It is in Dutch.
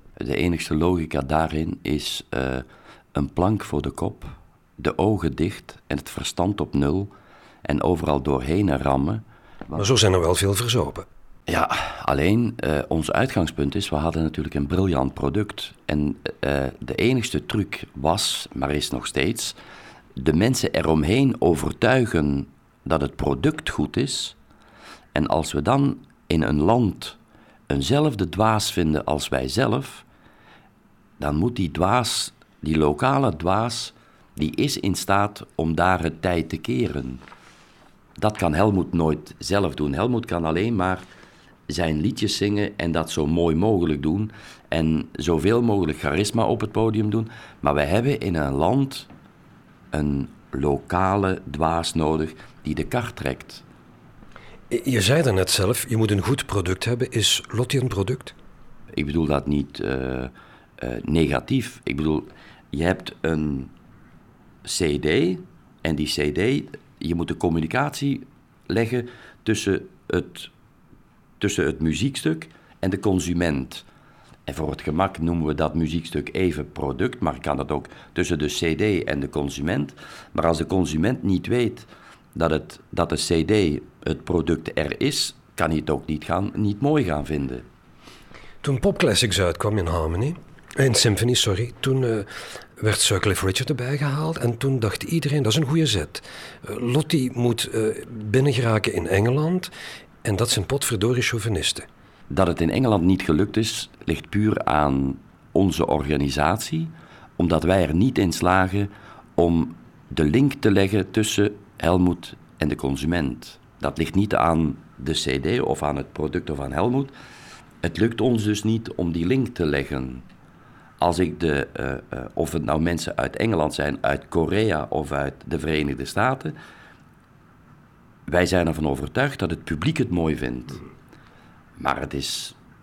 De enigste logica daarin is uh, een plank voor de kop, de ogen dicht en het verstand op nul en overal doorheen rammen. Maar zo zijn er wel veel verzopen. Ja, alleen uh, ons uitgangspunt is, we hadden natuurlijk een briljant product. En uh, de enigste truc was, maar is nog steeds, de mensen eromheen overtuigen dat het product goed is En als we dan in een land eenzelfde dwaas vinden als wij zelf, dan moet die dwaas, die lokale dwaas, die is in staat om daar het tijd te keren. Dat kan Helmoet nooit zelf doen. Helmoet kan alleen maar zijn liedjes zingen en dat zo mooi mogelijk doen. En zoveel mogelijk charisma op het podium doen. Maar wij hebben in een land een lokale dwaas nodig die de kar trekt. Je zei er net zelf, je moet een goed product hebben. Is Lottie een product? Ik bedoel dat niet uh, uh, negatief. Ik bedoel, je hebt een CD en die CD, je moet de communicatie leggen tussen het, tussen het muziekstuk en de consument. En voor het gemak noemen we dat muziekstuk even product, maar kan dat ook tussen de CD en de consument. Maar als de consument niet weet dat, het, dat de CD, het product er is, kan hij het ook niet, gaan, niet mooi gaan vinden. Toen Pop Classics uitkwam in Harmony, in Symphony, sorry, toen uh, werd Sir Richard erbij gehaald en toen dacht iedereen, dat is een goede zet. Uh, Lottie moet uh, binnengeraken in Engeland en dat zijn potverdorie chauvinisten. Dat het in Engeland niet gelukt is, ligt puur aan onze organisatie, omdat wij er niet in slagen om de link te leggen tussen Helmoet en de consument. Dat ligt niet aan de CD of aan het product of aan Helmoet. Het lukt ons dus niet om die link te leggen. Als ik de, uh, uh, of het nou mensen uit Engeland zijn, uit Korea of uit de Verenigde Staten, wij zijn ervan overtuigd dat het publiek het mooi vindt. Maar het is